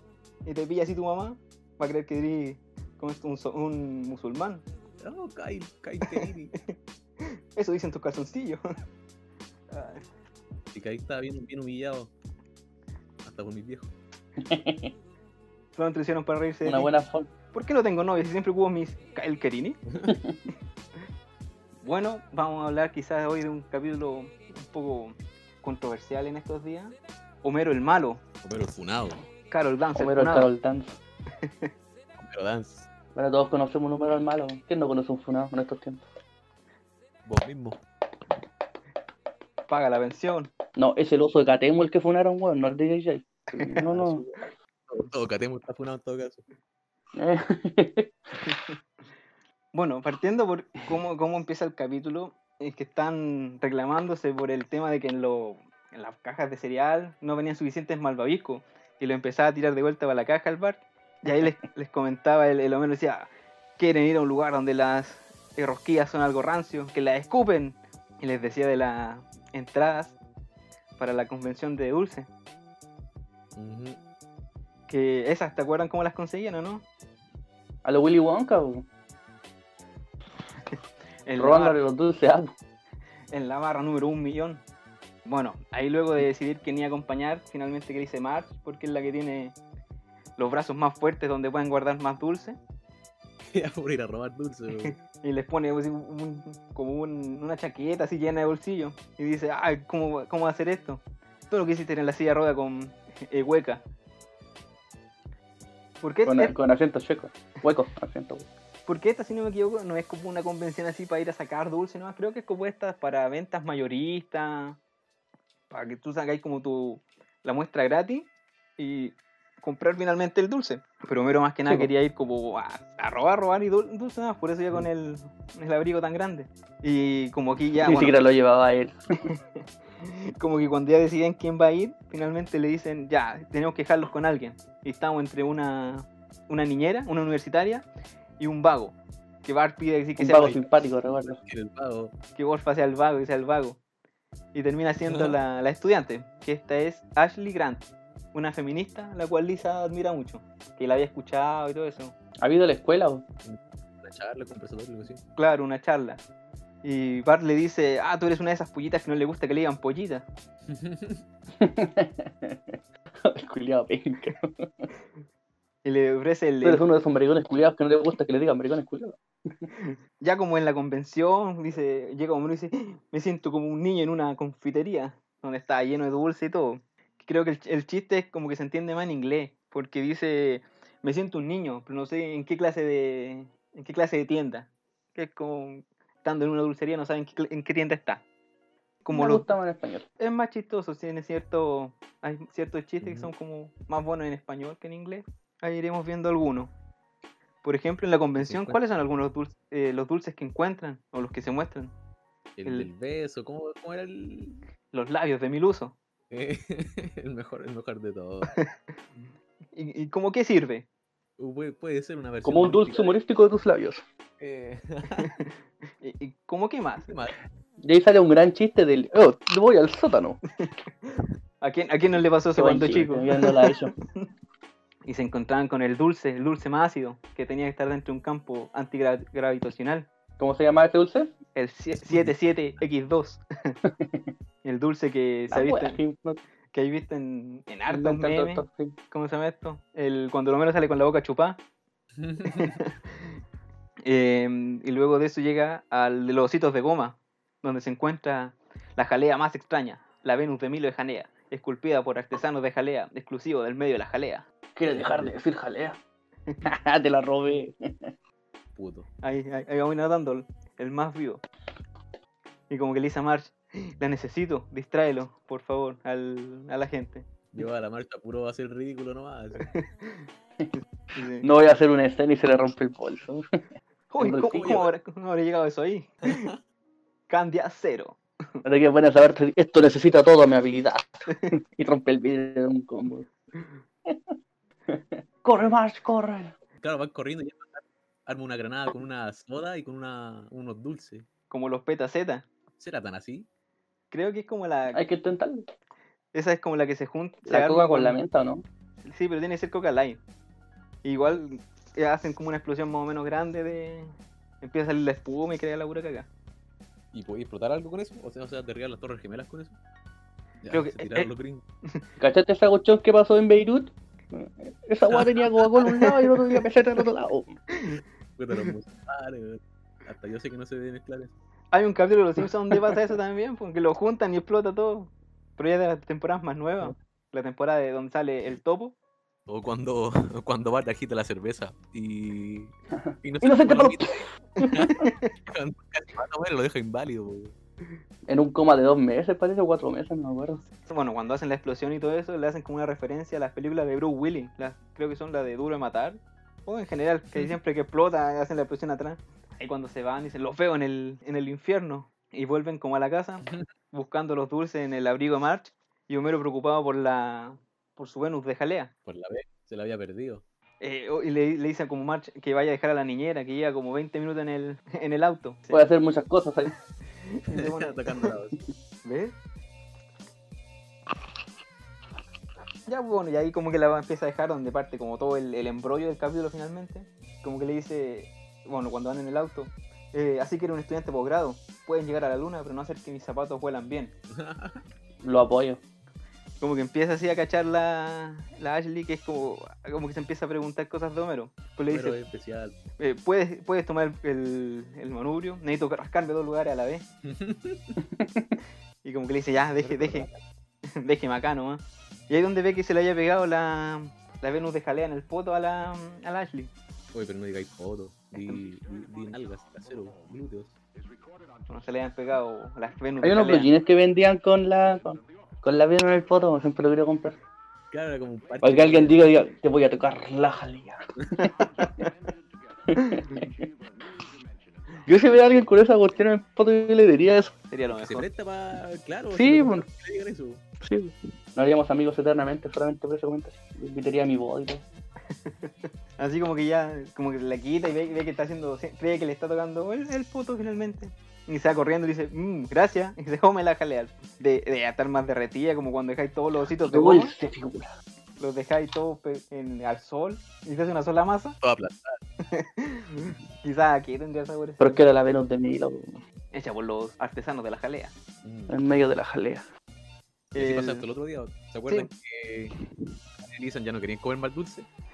Y te pilla así tu mamá. Va a creer que eres como es un, so- un musulmán. Oh, Kyle, Kyle Kerini. Eso dicen tus calzoncillos. Ah, Ay, Y que ahí estaba bien, bien humillado. Hasta por mis viejos. Solamente lo hicieron para reírse. de Una ti. buena forma. ¿Por qué no tengo novia si siempre hubo mis Kyle Kerini? bueno, vamos a hablar quizás hoy de un capítulo un poco controversial en estos días. Homero el malo, Homero Funado. Carol Dance, el Homero el funado. Carol Dance. Homero Dance. Bueno, todos conocemos un número al malo. ¿Quién no conoce un funado en estos tiempos? Vos mismo. paga la pensión. No, es el oso de Catemo el que funaron, weón, no el DJ. No, no. Todo, todo Catemo está funado en todo caso. Eh. Bueno, partiendo por cómo, cómo empieza el capítulo, es que están reclamándose por el tema de que en, lo- en las cajas de cereal no venían suficientes malvaviscos y lo empezaba a tirar de vuelta para la caja al bar. Y ahí les, les comentaba el, el Homero, decía, quieren ir a un lugar donde las eh, rosquillas son algo rancio, que las escupen. Y les decía de las entradas para la convención de dulce, Ujú. que esas, ¿te acuerdan cómo las conseguían o no? A lo Willy Wonka, weón. En la, robándole barra, los dulces a Apu. en la barra número un millón. Bueno, ahí luego de decidir quién iba a acompañar, finalmente que dice March, porque es la que tiene los brazos más fuertes donde pueden guardar más dulce. Ya por ir a robar dulce, weón. Y les pone así un- como un- una chaqueta así llena de bolsillo. Y dice, ay, ¿cómo, ¿cómo va a hacer esto? Todo lo que hiciste en la silla de rueda con eh, hueca. Porque es- Con, es- con acento checo. Hueco, acento hueco. Porque esta, si no me equivoco, no es como una convención así para ir a sacar dulce, no, creo que es como estas para ventas mayoristas, para que tú sacáis como tu la muestra gratis y comprar finalmente el dulce. Pero Homero más que nada Sí, po. quería ir como a, a robar, robar y dul- dulce nada más, por eso ya con el, el abrigo tan grande. Y como aquí ya, Ni bueno, siquiera lo llevaba él. como que cuando ya deciden quién va a ir, finalmente le dicen, ya, tenemos que dejarlos con alguien. Y estamos entre una, una niñera, una universitaria y un vago. Que Bart pide que, sí que Un sea vago vago. simpático, recuerdo. En el pago. que Borfa sea el vago, que sea el vago. Y termina siendo Ajá. la, la estudiante, que esta es Ashley Grant, una feminista la cual Lisa admira mucho, que la había escuchado y todo eso. ¿Ha habido la escuela? o? Una charla, conversatorio, algo así. Claro, una charla. Y Bart le dice, ah, tú eres una de esas pollitas que no le gusta que le digan pollita. El culiado penca. Y le ofrece el... Tú eres uno de esos maricones culiados que no le gusta que le digan maricones culiados. Ya como en la convención, dice, llega Homero y dice, "¡Ah! me siento como un niño en una confitería, donde está lleno de dulce y todo. Creo que el, ch- el chiste es como que se entiende más en inglés, porque dice, me siento un niño, pero no sé en qué clase de, en qué clase de tienda. Que es como, estando en una dulcería no saben en qué, cl- en qué tienda está. Como me lo, gusta más en español. es más chistoso, tiene cierto, hay ciertos chistes que son como más buenos en español que en inglés. Ahí iremos viendo algunos. Por ejemplo, en la convención, cuenta. pues. ¿cuáles son algunos dulces, eh, los dulces que encuentran o los que se muestran? El, El- del beso, ¿cómo, cómo era el. Los labios de Miluso. Eh, el mejor, el mejor de todo. ¿Y, y cómo qué sirve? Uh, Puede, puede ser una versión. Como un dulce romántica humorístico de tus labios. de- Eh, ¿Y, y cómo qué más? ¿qué más? Y ahí sale un gran chiste del. Oh, voy al sótano. ¿A quién, ¿A quién no le pasó eso Qué buen cuando chiste, chico? yo no la he hecho. Y se encontraban con el dulce, el dulce más ácido, que tenía que estar dentro de un campo antigravitacional. ¿Cómo se llama ese dulce? El sie- 77X2. el dulce que se ha La visto, wea, sí, no- que hay visto en, en no hartos tanto memes. esto, sí. ¿Cómo se llama esto? El, cuando Romero sale con la boca chupada. Eh, y luego de eso llega al de los ositos de goma, donde se encuentra la jalea más extraña, la Venus de Milo de Janea, esculpida por artesanos de jalea, exclusivo del medio de la jalea. ¿Quieres dejar de decir jalea? Te la robé. Puto. Ahí, ahí, ahí vamos nadando, el más vivo. Y como que Lisa March, la necesito, distráelo, por favor, al- a la gente. Lleva la marcha puro va a ser ridículo nomás. Dice, No voy a hacer una escena y se le rompe el bolso. "Uy, ¿cómo, Enriquillo. cómo habrá, cómo habrá llegado eso ahí? Candia cero. Pero qué buena saber, esto necesita toda mi habilidad. y rompe el vidrio de un combo. corre, Marsh, corre. Claro, van corriendo y arma una granada con una soda y con una, unos dulces. Como los petacetas. ¿Será tan así? Creo que es como la. Hay que intentarlo. Esa es como la que se junta. se La arma coca con la menta, ¿o no? Sí, pero tiene que ser coca light. Igual eh, hacen como una explosión más o menos grande de. Empieza a salir la espuma y crea la pura caca. ¿Y podéis explotar algo con eso? O sea, o sea derribar las torres gemelas con eso. Ya, Creo que- se tiraron eh, los gringos. ¿Cachaste esa cuestión que pasó en Beirut? Esa guay tenía Coca-Cola un lado y el otro tenía peseta del otro lado. Puta, los musulmanes, weón. Hasta yo sé que no se debe mezclar eso. Hay un capítulo de los Simpsons donde pasa eso también, porque lo juntan y explota todo. Pero ya es de las temporadas más nuevas. La temporada de donde sale el topo. O cuando, cuando Bart agita la cerveza y. Y no Inocente lo palo. quita. Cuando casi mata a Homero, lo deja inválido, weón. En un coma de dos meses, parece, o cuatro meses, no me acuerdo. Bueno, cuando hacen la explosión y todo eso, le hacen como una referencia a las películas de Bruce Willis. Las, creo que son las de Duro de Matar. O en general, que siempre que explota, hacen la explosión atrás. Y cuando se van, dicen, los veo en el, en el infierno. Y vuelven como a la casa, buscando los dulces en el abrigo de March. Y Homero preocupado por la por su Venus de jalea. Por la vez, se la había perdido. Eh, o- y le, le dicen como March que vaya a dejar a la niñera, que lleva como 20 minutos en el, en el auto. Puede hacer muchas cosas ahí. Y dice, bueno, Atacando la voz. ¿Ves? Ya pues, bueno, y ahí como que la va- empieza a dejar donde parte como todo el, el embrollo del capítulo finalmente. Como que le dice, bueno, cuando van en el auto, Eh, así que era un estudiante de posgrado. Pueden llegar a la luna, pero no hacer que mis zapatos vuelan bien. Lo apoyo. Como que empieza así a cachar la, la Ashley, que es como, como que se empieza a preguntar cosas de Homero. Pues le dice, Pero es especial. eh, ¿puedes, puedes tomar el, el manubrio, necesito rascarme dos lugares a la vez. y como que le dice, ya, deje, deje, deje macano, ¿eh? Y ahí es donde ve que se le haya pegado la, la Venus de jalea en el poto a la, a la Ashley. Oye, pero no digáis fotos. Di, di, di nalgas, trasero, glúteos. No se le hayan pegado las Venus Hay de unos jalea. plugins que vendían con la con, con la vida en el foto, siempre lo quiero comprar. Claro, era como un parche. Para que alguien diga, diga, te voy a tocar la jalía. Yo si veo a alguien con esa cuestión en el foto, yo le diría eso. Sería lo Se mejor. presta para. Claro. Sí, si lo- bueno. que le digan eso. Sí. No haríamos amigos eternamente, solamente por ese momento. Le invitaría a mi boda y todo. Así como que ya, como que la quita y ve, ve que está haciendo, cree que le está tocando el, el poto finalmente. Y se va corriendo y dice, mmm, gracias. Y se come la jalea. De, de estar más derretida, como cuando dejáis todos los ositos de goma, Dulce figura. los dejáis todos pe- en, al sol y se hace una sola masa. Toda plata. Quizás aquí tendría sabores Pero es que era la Venus de Milo, hecha por los artesanos de la jalea. Mm. en medio de la jalea. Y así El- pasa hasta el otro día. ¿Se acuerdan que Elisan ya no querían comer más dulce?